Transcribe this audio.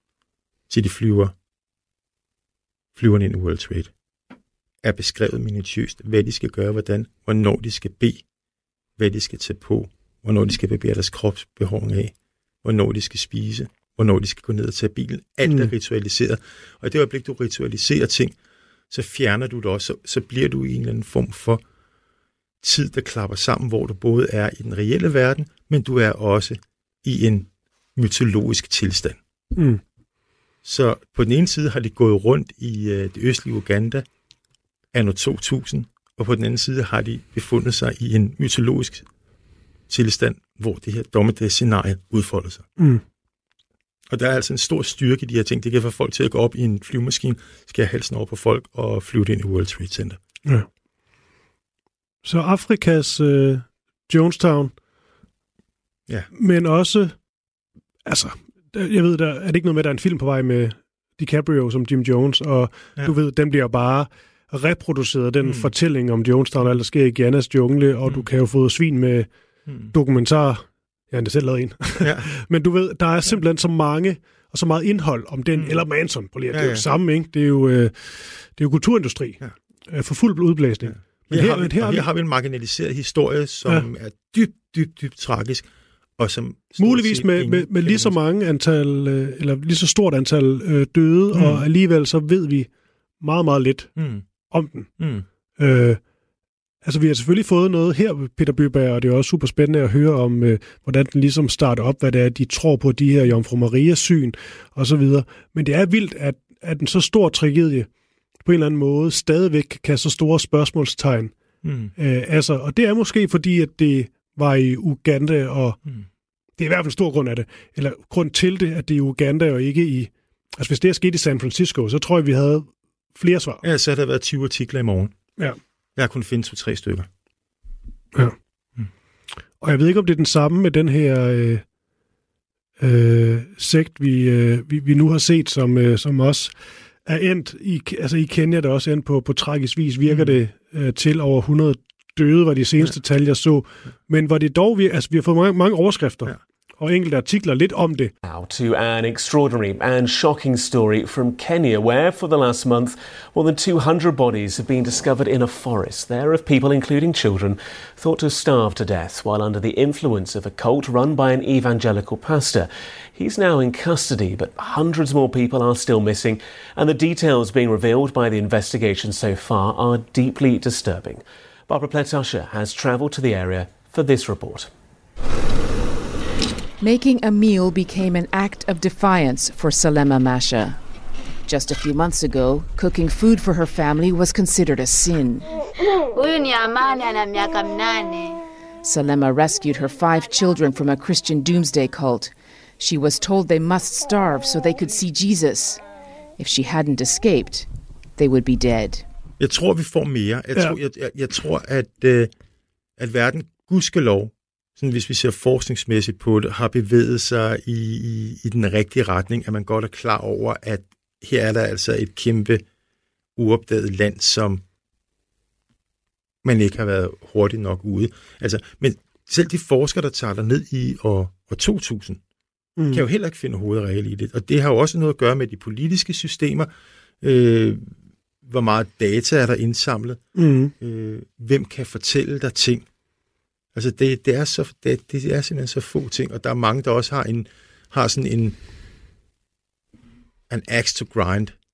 til de flyver flyverne ind i World Trade, er beskrevet minutiøst, hvad de skal gøre, hvordan, hvornår de skal bede, hvad de skal tage på, hvornår de skal bevæge deres kropsbehov af, hvornår de skal spise, hvornår de skal gå ned og tage bilen. Alt Mm. er ritualiseret. Og i det øjeblik, du ritualiserer ting, så fjerner du det også, så, så bliver du i en eller anden form for tid, der klapper sammen, hvor du både er i den reelle verden, men du er også i en mytologisk tilstand. Mm. Så på den ene side har de gået rundt i øh, det østlige Uganda anno 2000, og på den anden side har de befundet sig i en mytologisk tilstand, hvor det her dommedagsscenarie udfolder sig. Mm. Og der er altså en stor styrke i de her ting. Det kan få folk til at gå op i en flyvemaskine, skal have halsen over på folk og flyve det ind i World Trade Center. Ja. Så Afrikas øh, Jonestown, Ja. men også, altså, jeg ved, der er det ikke noget med, at der er en film på vej med DiCaprio som Jim Jones, og ja. Ja. du ved, den bliver bare reproduceret, den mm. Mm. fortælling om Jonestown, og alt der sker i Giannas jungle, og mm. du Mm. kan jo få svin med Hmm. dokumentar. Jeg har endda selv lavet en. Ja. Men du ved, der er simpelthen så mange og så meget indhold om den, mm. Mm. eller Manson, prøv lige, Ja, det er jo ja. samme, ikke? Det er jo, øh, det er jo kulturindustri. Ja. Øh, For fuld udblæsning. Ja. Men Her, her, har vi, her, her har vi en marginaliseret historie, som ja. er dybt, dybt, dybt tragisk. Og som Muligvis med, med, med lige så mange antal, øh, eller lige så stort antal øh, døde, mm. og alligevel så ved vi meget, meget lidt Mm, om den. mm, Øh, altså, vi har selvfølgelig fået noget her, Peter Byberg, og det er også super spændende at høre om, øh, hvordan den ligesom starter op, hvad det er, de tror på, de her Jomfru Maria-syn og så videre. Men det er vildt, at, at en så stor tragedie på en eller anden måde stadigvæk kan så store spørgsmålstegn mm, øh, altså, og det er måske fordi, at det var i Uganda, og Mm. det er i hvert fald en stor grund af det, eller grund til det, at det er i Uganda og ikke i... Altså, hvis det er sket i San Francisco, så tror jeg, vi havde flere svar. Ja, så har der været 20 artikler i morgen. Ja. Jeg har kun fundet to-tre stykker. Og jeg ved ikke, om det er den samme med den her øh, øh, sekt, vi, øh, vi, vi nu har set, som, øh, som også er endt i, altså i Kenya, der også endt på, på tragisk vis, virker Mm. det øh, til over 100 døde, var de seneste tal, jeg så. Men hvor det dog, vi, altså vi har fået mange, mange overskrifter, Ja. og enkelte artikler lidt om det. Now to an extraordinary and shocking story from Kenya, where for the last month more than 200 bodies have been discovered in a forest. There of people, including children, thought to starve to death while under the influence of a cult run by an evangelical pastor. He's now in custody, but hundreds more people are still missing, and the details being revealed by the investigation so far are deeply disturbing. Barbara Pletusher has travelled to the area for this report. Making a meal became an act of defiance for Salema Masha. Just a few months ago, cooking food for her family was considered a sin. Huyu ni Amani ana miaka mnane. Salema rescued her five children from a Christian doomsday cult. She was told they must starve so they could see Jesus. If she hadn't escaped, they would be dead. Jeg tror, vi får mere. Jeg, Ja. tror, jeg, jeg, jeg tror, at, øh, at verden, gudskelov, sådan hvis vi ser forskningsmæssigt på det, har bevæget sig i, i, i den rigtige retning, at man godt er klar over, at her er der altså et kæmpe uopdaget land, som man ikke har været hurtigt nok ude. Altså, men selv de forskere, der tager ned i år, år 2000, Mm. kan jo heller ikke finde hovedregel i det. Og det har jo også noget at gøre med de politiske systemer. Øh, hvor meget data er der indsamlet? Mm. Øh, hvem kan fortælle dig ting? Altså, det, det, er så, det, det er simpelthen så få ting, og der er mange, der også har, en, har sådan en, en axe to grind